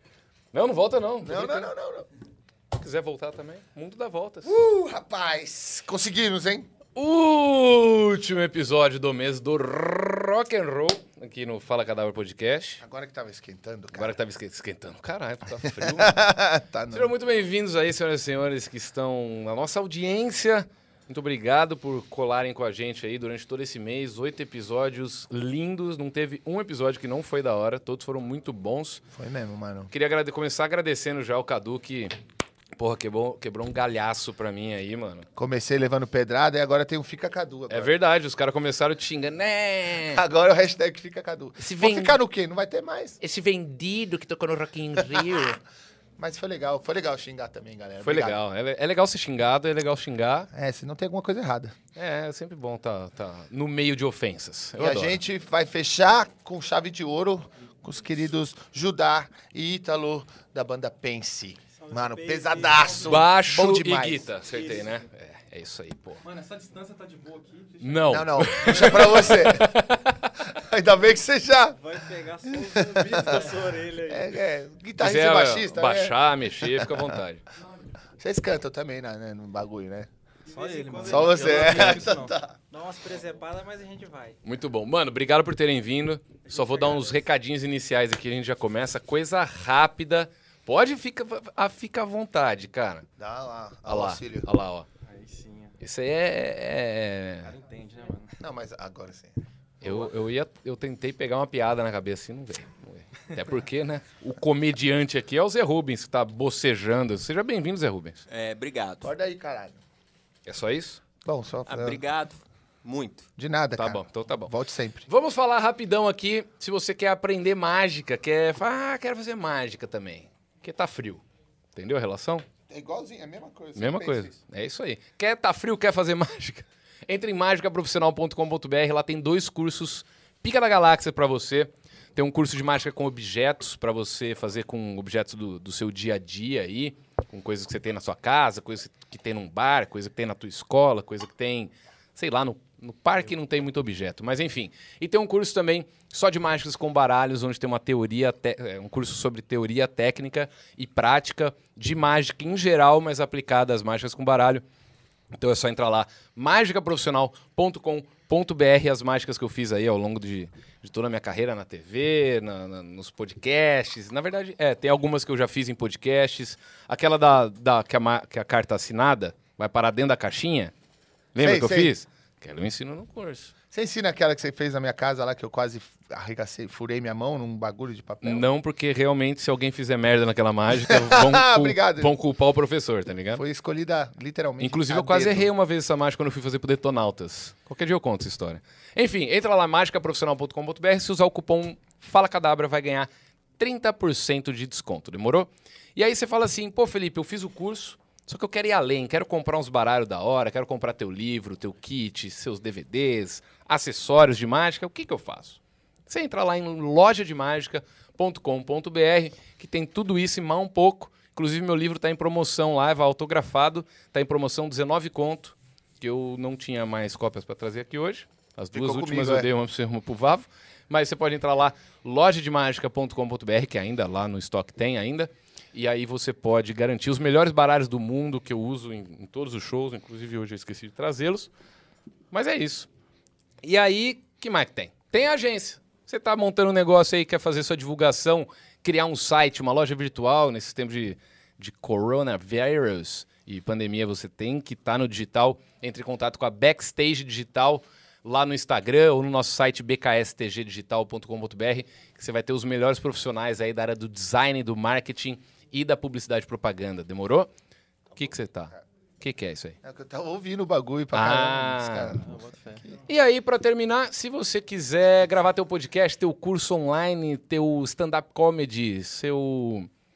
não, não volta não. Não, não, não, não. não. Se quiser voltar também, mundo dá voltas. Uh, rapaz, conseguimos, hein? Último episódio do mês do Rock and Roll, aqui no Fala Cadáver Podcast. Agora que tava esquentando, Agora cara. que tava esque- esquentando, caralho, tá frio. mano. tá, não. Sejam muito bem-vindos aí, senhoras e senhores, que estão na nossa audiência. Muito obrigado por colarem com a gente aí durante todo esse mês. Oito episódios lindos. Não teve um episódio que não foi da hora. Todos foram muito bons. Foi mesmo, mano. Queria agrade- começar agradecendo já o Cadu que, porra, quebrou, quebrou um galhaço pra mim aí, mano. Comecei levando pedrada e agora tem um Fica Cadu. Agora. É verdade, os caras começaram te xingando. Né? Agora o hashtag Fica Cadu. Esse Vou vem- ficar no quê? Não vai ter mais. Esse vendido que tocou no Rock in Rio. Mas foi legal. Foi legal xingar também, galera. Foi Obrigado. legal. É, le- é legal ser xingado, é legal xingar. É, se não tem alguma coisa errada. É, é sempre bom tá, tá no meio de ofensas. Eu e adoro. a gente vai fechar com chave de ouro com os queridos Judá e Ítalo da banda Pense. Salve, Mano, Pense. pesadaço. Baixo bom e demais. guita. Acertei, Isso. né? É, é isso aí, pô. Mano, essa distância tá de boa aqui. Deixa eu- Não. Não, não. Deixa pra você. Ainda bem que você já... Vai pegar só os ouvidos da sua orelha aí. É, é Se guitarrista quiser e baixista, né? baixar, mexer, fica à vontade. Vocês cantam também na- né, no bagulho, né? De Só vez em assim, ele, quando mano. Só a gente- você, eu não é. tenho isso, não. Dá umas presepadas, mas a gente vai. Muito bom. Mano, obrigado por terem vindo. Só vou dar uns recadinhos iniciais aqui, a gente já começa. Coisa rápida. Pode, fica, ah, fica à vontade, cara. Dá lá, Olha lá, auxílio. olha lá, ó. Aí sim, ó. Isso aí é- o é... cara entende, né, mano? Não, mas agora sim. Eu, eu, ia, eu tentei pegar uma piada na cabeça e não veio. não veio. Até porque, né? O comediante aqui é o Zé Rubens, que tá bocejando. Seja bem-vindo, Zé Rubens. É, obrigado. Acorda aí, caralho. É só isso? Bom, só... Ah, obrigado. Muito. De nada, Tá É, cara. bom, então tá bom. Volte sempre. Vamos falar rapidão aqui. Se você quer aprender mágica, quer. fa- Ah, quero fazer mágica também. Porque tá frio. Entendeu a relação? É igualzinho, é a mesma coisa. Mesma coisa. É isso aí. Quer tá frio, quer fazer mágica? Entre em mágicaprofissional.com.br, lá tem dois cursos pica da galáxia pra você. Tem um curso de mágica com objetos pra você fazer com objetos do, do seu dia a dia aí, com coisas que você tem na sua casa, coisas que tem num bar, coisa que tem na tua escola, coisa que tem, sei lá, no, no parque não tem muito objeto, mas enfim. E tem um curso também só de mágicas com baralhos, onde tem uma teoria, te- é, um curso sobre teoria técnica e prática de mágica em geral, mas aplicada às mágicas com baralho. Então é só entrar lá, mágicaprofissional.com.br, as mágicas que eu fiz aí ao longo de, de toda a minha carreira na TV, na- na- nos podcasts. Na verdade, é, tem algumas que eu já fiz em podcasts. Aquela da, da que, a, ma- que a carta assinada vai parar dentro da caixinha. Lembra Sei, que eu sei. fiz? Quero eu ensino no curso. Você ensina aquela que você fez na minha casa lá, que eu quase arregacei, furei minha mão num bagulho de papel? Não, porque realmente, se alguém fizer merda naquela mágica, vão, cul- Obrigado. vão culpar o professor, tá ligado? Foi escolhida literalmente. Inclusive, a eu quase dedo. errei um- uma vez essa mágica quando eu fui fazer pro Detonautas. Qualquer dia eu conto essa história. Enfim, entra lá, mágicaprofissional.com.br. Se usar o cupom Fala Cadabra, vai ganhar 30% de desconto, demorou? E aí você fala assim, pô, Felipe, eu fiz o curso, só que eu quero ir além, quero comprar uns baralhos da hora, quero comprar teu livro, teu kit, seus DVDs, acessórios de mágica, o que, que eu faço? Você entra lá em lojademagica.com.br, que tem tudo isso e mais um pouco. Inclusive, meu livro está em promoção lá, vai autografado. Está em promoção 19 conto, que eu não tinha mais cópias para trazer aqui hoje. As duas Ficou últimas comigo, é. eu dei uma para você uma pro Vavo. Mas você pode entrar lá, lojademagica.com.br, que ainda lá no estoque tem ainda. E aí você pode garantir os melhores baralhos do mundo que eu uso em, em todos os shows. Inclusive, hoje eu esqueci de trazê-los. Mas é isso. E aí, que mais que tem? Tem agência. Você tá montando um negócio aí, quer fazer sua divulgação, criar um site, uma loja virtual nesse tempo de, de coronavírus e pandemia, você tem que estar no digital. Entre em contato com a Backstage Digital lá no Instagram ou no nosso site bkstgdigital.com.br, que você vai ter os melhores profissionais aí da área do design, do marketing e da publicidade e propaganda. Demorou? O que que você tá? O que que é isso aí? É que eu tava ouvindo o bagulho pra Ah. caramba. Não, Os bota fé. E aí, pra terminar, se você quiser gravar teu podcast, teu curso online, teu stand-up comedy, seu,